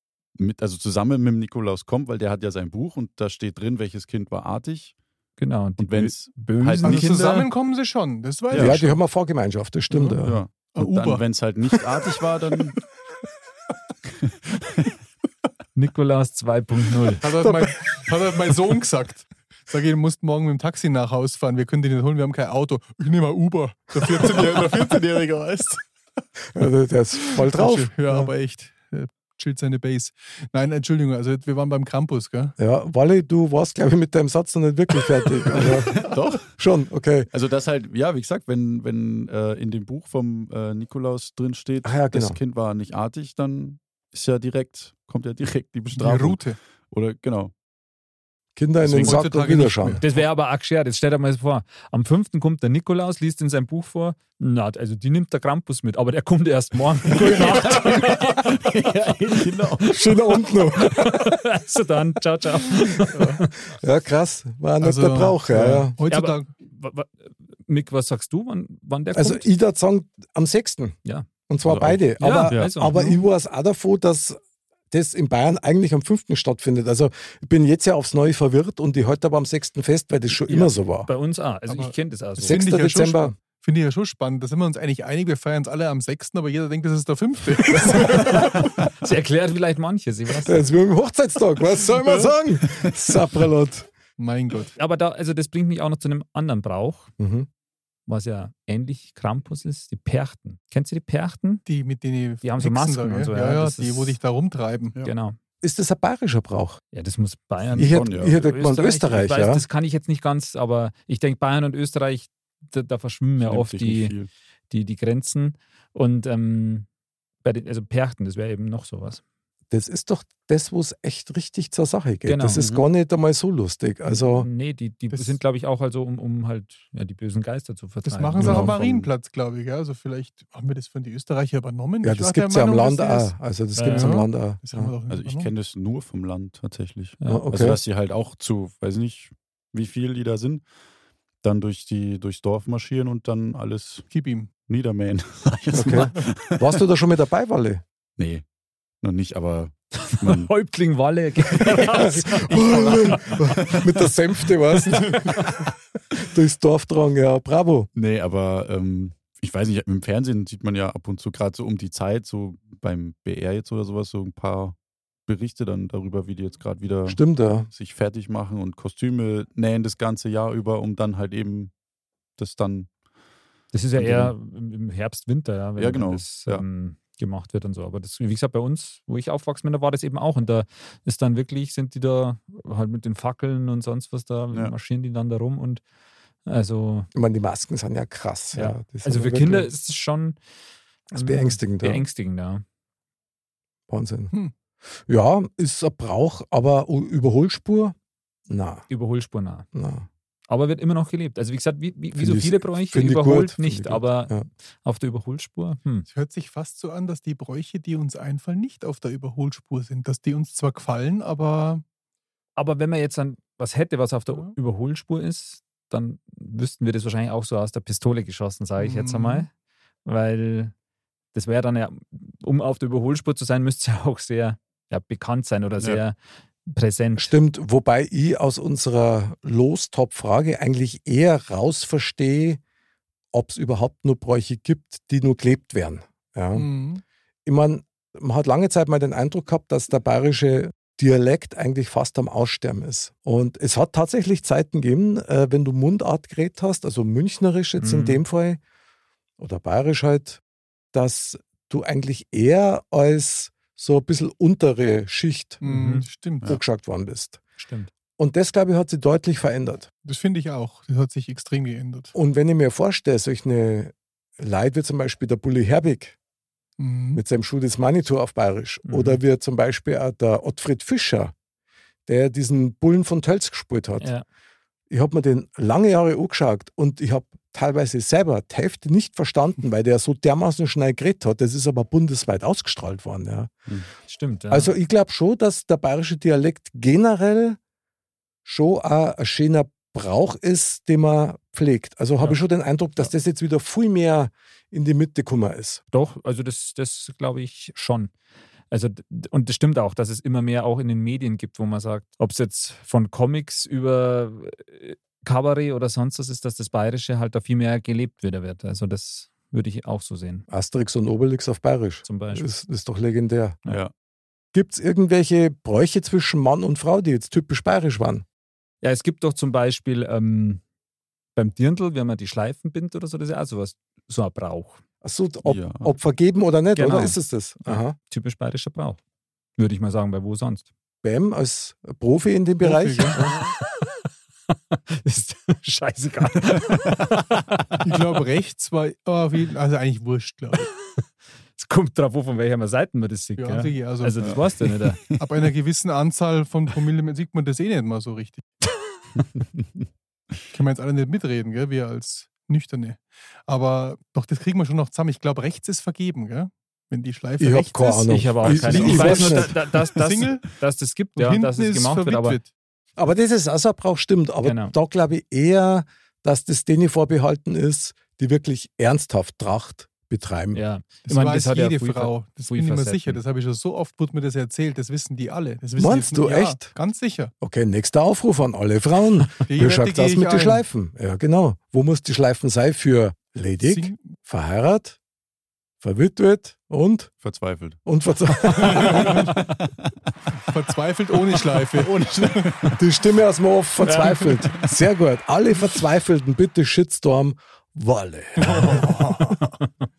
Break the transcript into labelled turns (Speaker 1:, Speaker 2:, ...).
Speaker 1: mit, also zusammen mit dem Nikolaus kommt, weil der hat ja sein Buch und da steht drin, welches Kind war artig.
Speaker 2: Genau. die
Speaker 1: Und wenn's
Speaker 2: bösen
Speaker 1: halt
Speaker 3: Also
Speaker 1: nicht- Kinder-
Speaker 3: zusammen kommen sie schon, das weiß
Speaker 4: ja,
Speaker 1: Ja,
Speaker 3: ich.
Speaker 4: die haben eine Vorgemeinschaft, das stimmt. Ja,
Speaker 1: Ja. Und
Speaker 3: Ein Ah, Uber.
Speaker 1: dann, wenn es halt nicht artig war, dann
Speaker 2: Nikolaus 2.0.
Speaker 3: Hat halt, mein, hat halt mein Sohn gesagt. Sag ich, du musst morgen mit dem Taxi nach Haus fahren, wir können den nicht holen, wir haben kein Auto. Ich nehme ein Uber. Der 14-Jährige, der 14-Jährige weißt
Speaker 4: Also, der ist voll
Speaker 1: Halt
Speaker 4: drauf.
Speaker 3: Ja, aber echt. äh, Chillt seine Base. Nein, Entschuldigung, also wir waren beim Krampus, gell?
Speaker 4: Ja, Wally, du warst, glaube ich, mit deinem Satz noch nicht wirklich fertig. Also,
Speaker 1: doch.
Speaker 4: schon, okay.
Speaker 1: Also das halt, ja, wie gesagt, wenn, wenn äh, in dem Buch vom äh, Nikolaus drin steht,
Speaker 4: Ach ja, genau.
Speaker 1: das Kind war nicht artig, dann ist ja direkt, kommt ja direkt die
Speaker 3: Die
Speaker 1: Bestrafung.
Speaker 3: Route.
Speaker 1: Oder genau.
Speaker 4: Kinder in den
Speaker 1: Deswegen
Speaker 4: Sack und
Speaker 3: heutzutage nicht
Speaker 4: wiederschauen.
Speaker 2: Das wäre aber auch geschert. Jetzt stell dir mal vor, am 5. kommt der Nikolaus, liest in sein Buch vor. Na, also die nimmt der Krampus mit, aber der kommt erst morgen. Gute Nacht.
Speaker 1: ja, genau.
Speaker 4: Schön da unten noch.
Speaker 2: also dann, ciao, ciao.
Speaker 4: Ja, krass. War nicht
Speaker 3: Also,
Speaker 4: der Brauch, ja. ja.
Speaker 3: äh, Heutzutage,
Speaker 2: Wa- wa- Mick, was sagst du, wann, wann der
Speaker 4: Also,
Speaker 2: kommt?
Speaker 4: ich würde sagen, am 6.
Speaker 2: Ja.
Speaker 4: Und zwar
Speaker 1: Also auch-
Speaker 4: beide.
Speaker 2: Ja,
Speaker 4: aber
Speaker 2: also.
Speaker 4: aber ich weiß auch davon, dass das in Bayern eigentlich am 5. stattfindet. Also, ich bin jetzt ja aufs Neue verwirrt und ich halte aber am 6. fest, weil das schon
Speaker 2: Ja.
Speaker 4: immer so war.
Speaker 2: Bei uns auch. Also
Speaker 3: Aber-
Speaker 2: ich kenne das auch so.
Speaker 4: 6.
Speaker 3: Sechs- ich ja schon
Speaker 4: Dezember.
Speaker 3: finde ich ja schon spannend, da sind wir uns eigentlich einig, wir feiern es alle am 6., aber jeder denkt, das ist der 5.
Speaker 2: Das erklärt vielleicht manches. Ich weiß.
Speaker 4: Das ist wie am Hochzeitstag. Was soll man sagen? Sapralot.
Speaker 3: mein Gott.
Speaker 2: Aber da, also das bringt mich auch noch zu einem anderen Brauch,
Speaker 4: Mhm.
Speaker 2: was ja ähnlich Krampus ist, die Perchten. Kennst du die Perchten?
Speaker 3: Die, mit denen
Speaker 2: Die haben so
Speaker 3: Hexen
Speaker 2: Masken
Speaker 3: da,
Speaker 2: und so,
Speaker 3: gell?
Speaker 2: ja,
Speaker 3: Ja, ja,
Speaker 2: das
Speaker 3: die,
Speaker 2: ist-
Speaker 3: wo dich da rumtreiben.
Speaker 2: Genau.
Speaker 4: Ist das ein bayerischer Brauch?
Speaker 2: Ja, das muss Bayern.
Speaker 4: Ich hätte,
Speaker 1: Schon, ja.
Speaker 4: ich hätte gemeint Österreich,
Speaker 2: ich weiß,
Speaker 4: ja.
Speaker 2: Das kann ich jetzt nicht ganz, aber ich denke, Bayern und Österreich, da, da verschwimmen ja
Speaker 1: Nimmt
Speaker 2: oft
Speaker 1: sich nicht
Speaker 2: die,
Speaker 1: viel.
Speaker 2: die, die Grenzen. Und ähm, bei den, also Perchten, das wäre eben noch sowas.
Speaker 4: Das ist doch das, wo es echt richtig zur Sache geht.
Speaker 2: Genau. Mhm.
Speaker 4: Das ist
Speaker 1: Mhm.
Speaker 4: gar nicht einmal so lustig. Also,
Speaker 2: Nee, die, die
Speaker 3: Das-
Speaker 2: sind, glaube ich, auch also, um, um halt ja, die bösen Geister zu vertreiben.
Speaker 3: Das machen sie auch am
Speaker 1: Genau.
Speaker 3: Marienplatz, glaube ich. gell? Also vielleicht haben wir das von den Österreichern übernommen.
Speaker 4: ja,
Speaker 3: Ich
Speaker 4: das
Speaker 3: war der
Speaker 4: gibt es ja am
Speaker 3: Meinung,
Speaker 4: Land
Speaker 3: dass sie
Speaker 4: auch. Also, das
Speaker 2: Ja,
Speaker 4: gibt es am
Speaker 3: ja.
Speaker 4: Land auch.
Speaker 3: Das, das haben
Speaker 4: Ja.
Speaker 3: wir doch nicht
Speaker 1: Also ich
Speaker 3: übernommen.
Speaker 1: kenne das nur vom Land tatsächlich.
Speaker 2: Ja,
Speaker 4: Ah,
Speaker 1: Also
Speaker 4: Okay.
Speaker 1: dass die halt auch zu, weiß nicht, wie viel die da sind, dann durch die, durchs Dorf marschieren und dann alles
Speaker 3: Gib ihm.
Speaker 1: niedermähen. sag ich jetzt
Speaker 4: Okay.
Speaker 1: mal.
Speaker 4: Warst du da schon mit dabei, Walle?
Speaker 1: Nee, noch nicht, aber man,
Speaker 2: Häuptling Walle. geht raus.
Speaker 4: mit der Sänfte, weißt du? Durchs Dorf tragen, ja, bravo.
Speaker 1: nee, aber ähm, ich weiß nicht, im Fernsehen sieht man ja ab und zu gerade so um die Zeit, so beim BR jetzt oder sowas, so ein paar Berichte dann darüber, wie die jetzt gerade wieder
Speaker 4: Stimmt, ja.
Speaker 1: sich fertig machen und Kostüme nähen das ganze Jahr über, um dann halt eben das dann
Speaker 2: Das ist ja
Speaker 1: Und
Speaker 2: eher im im Herbst, Winter, ja, wenn
Speaker 1: Ja, genau,
Speaker 2: das
Speaker 1: ja.
Speaker 2: ähm, gemacht wird und so. Aber das, wie gesagt, bei uns, wo ich aufgewachsen bin, da war das eben auch. Und da ist dann wirklich, sind die da halt mit den Fackeln und sonst was da,
Speaker 1: Ja.
Speaker 2: marschieren die dann da rum und also,
Speaker 4: Ich meine, die Masken sind ja krass. Ja.
Speaker 2: Ja.
Speaker 4: Die sind
Speaker 2: also
Speaker 4: ja
Speaker 2: für
Speaker 4: wirklich-
Speaker 2: Kinder ist es schon
Speaker 4: Das ist
Speaker 2: ähm,
Speaker 4: beängstigend, ja.
Speaker 2: Beängstigend, ja.
Speaker 4: Wahnsinn.
Speaker 3: Hm.
Speaker 4: Ja, ist ein Brauch, aber U- Überholspur? Na,
Speaker 2: Überholspur nah.
Speaker 4: na.
Speaker 2: Aber wird immer noch gelebt. Also wie gesagt, wie, wie, wie
Speaker 4: Find
Speaker 2: so
Speaker 4: ich-
Speaker 2: viele Bräuche,
Speaker 4: find ich gut,
Speaker 2: überholt
Speaker 4: find ich
Speaker 2: nicht,
Speaker 4: gut,
Speaker 2: aber
Speaker 4: ja.
Speaker 2: auf der Überholspur, hm.
Speaker 3: Es hört sich fast so an, dass die Bräuche, die uns einfallen, nicht auf der Überholspur sind. Dass die uns zwar gefallen, aber
Speaker 2: Aber wenn man jetzt dann was hätte, was auf der
Speaker 3: Ja.
Speaker 2: Überholspur ist, dann wüssten wir das wahrscheinlich auch so aus der Pistole geschossen, sage ich jetzt
Speaker 3: Mhm.
Speaker 2: einmal. Weil das wäre dann ja, um auf der Überholspur zu sein, müsste es ja auch sehr ja, bekannt sein oder sehr präsent.
Speaker 4: Stimmt, wobei ich aus unserer Lostop-Frage eigentlich eher rausverstehe, ob es überhaupt nur Bräuche gibt, die nur gelebt werden. Ja.
Speaker 3: mhm.
Speaker 4: Ich meine, man hat lange Zeit mal den Eindruck gehabt, dass der bayerische Dialekt eigentlich fast am Aussterben ist. Und es hat tatsächlich Zeiten gegeben, äh, wenn du Mundart geredet hast, also münchnerisch jetzt in
Speaker 2: Mhm.
Speaker 4: dem Fall oder bayerisch halt, dass du eigentlich eher als so ein bisschen untere Schicht
Speaker 3: Mhm.
Speaker 2: Mhm.
Speaker 3: Stimmt.
Speaker 4: angeschaut worden bist.
Speaker 2: Stimmt.
Speaker 4: Und das, glaube ich, hat sich deutlich verändert.
Speaker 3: Das finde ich auch. Das hat sich extrem geändert.
Speaker 4: Und wenn ich mir vorstelle, solche Leute wie zum Beispiel der Bulli Herbig
Speaker 3: Mhm.
Speaker 4: mit seinem Schuh des Manitou auf Bayerisch
Speaker 2: Mhm.
Speaker 4: oder wie zum Beispiel auch der Ottfried Fischer, der diesen Bullen von Tölz gespielt hat.
Speaker 2: Ja.
Speaker 4: Ich habe mir den lange Jahre angeschaut und ich habe teilweise selber die Hälfte nicht verstanden, weil der so dermaßen schnell geredet hat. Das ist aber bundesweit ausgestrahlt worden. Ja.
Speaker 2: Stimmt. Ja.
Speaker 4: Also ich glaube schon, dass der bayerische Dialekt generell schon auch ein schöner Brauch ist, den man pflegt. Also habe
Speaker 2: Ja.
Speaker 4: ich schon den Eindruck, dass das jetzt wieder viel mehr in die Mitte gekommen ist.
Speaker 2: Doch, also das, das glaube ich schon. Also, d- und das stimmt auch, dass es immer mehr auch in den Medien gibt, wo man sagt, ob es jetzt von Comics über äh, Kabarett oder sonst was ist, dass das Bayerische halt da viel mehr gelebt wieder wird. Also das würde ich auch so sehen,
Speaker 4: Asterix und Obelix auf Bayerisch.
Speaker 2: zum Beispiel.
Speaker 4: Das ist doch legendär.
Speaker 1: Ja. ja.
Speaker 4: Gibt es irgendwelche Bräuche zwischen Mann und Frau, die jetzt typisch bayerisch waren?
Speaker 2: Ja, es gibt doch zum Beispiel ähm, beim Dirndl, wenn man die Schleifen bindet oder so, das ist ja auch sowas, so ein Brauch.
Speaker 4: Achso, Also, ob,
Speaker 1: Ja.
Speaker 4: ob vergeben oder nicht,
Speaker 2: Genau.
Speaker 4: oder ist es das? Aha.
Speaker 2: Typisch bayerischer Brauch. Würde ich mal sagen, weil wo sonst?
Speaker 4: Bam als Profi in dem Bereich.
Speaker 2: ist scheißegal.
Speaker 3: Ich glaube, rechts war, oh, wie, also eigentlich wurscht, glaube ich.
Speaker 2: Es kommt drauf, an, von welcher Seite man das sieht.
Speaker 3: Ja,
Speaker 2: gell?
Speaker 3: sicher, also-
Speaker 2: also, das weißt du nicht.
Speaker 3: Ab einer gewissen Anzahl von Promille sieht man das eh nicht mal so richtig. Können wir jetzt alle nicht mitreden, gell? wir als Nüchterne. Aber doch, das kriegen wir schon noch zusammen. Ich glaube, rechts ist vergeben, gell? wenn die Schleife
Speaker 4: Ich habe
Speaker 3: rechts
Speaker 4: keine
Speaker 3: ist.
Speaker 4: Ahnung.
Speaker 2: Ich habe auch
Speaker 4: Ich-
Speaker 2: keine
Speaker 4: ich-
Speaker 2: Ahnung. Ich
Speaker 4: ich
Speaker 2: weiß
Speaker 4: weiß
Speaker 2: nur,
Speaker 4: nicht.
Speaker 2: da- da- dass, dass,
Speaker 3: Single?
Speaker 2: dass das gibt,
Speaker 3: Und
Speaker 2: ja,
Speaker 3: hinten
Speaker 2: dass es
Speaker 3: ist
Speaker 2: gemacht wird. Aber
Speaker 3: verwitwet.
Speaker 4: Aber das ist auch so ein Brauch, stimmt. Aber
Speaker 2: Genau.
Speaker 4: da glaube ich eher, dass das denen vorbehalten ist, die wirklich ernsthaft Tracht betreiben.
Speaker 2: ja,
Speaker 3: Das
Speaker 2: Ich meine,
Speaker 3: weiß
Speaker 2: das hat ja
Speaker 3: jede
Speaker 2: viel Ver-
Speaker 3: Frau. Das
Speaker 2: viel
Speaker 3: bin ich mir
Speaker 2: Facetten.
Speaker 3: sicher. Das habe ich schon so oft, wurde mir das erzählt. Das wissen die alle. Das wissen
Speaker 4: Meinst
Speaker 3: die-
Speaker 4: du,
Speaker 3: ja,
Speaker 4: echt?
Speaker 3: Ganz sicher.
Speaker 4: Okay, nächster Aufruf an alle Frauen.
Speaker 3: Die
Speaker 4: Wie
Speaker 3: Wette
Speaker 4: schaut
Speaker 3: gehe
Speaker 4: das
Speaker 3: ich
Speaker 4: mit den
Speaker 3: ein.
Speaker 4: Schleifen? Ja, genau. Wo muss die Schleifen sein für ledig,
Speaker 3: Sing-
Speaker 4: verheiratet, verwitwet und,
Speaker 1: Verzweifelt.
Speaker 4: und verz-
Speaker 3: Verzweifelt ohne Schleife. Ohne Schleife.
Speaker 4: die Stimme aus dem Off verzweifelt. Sehr gut. Alle Verzweifelten, bitte Shitstorm, Walle.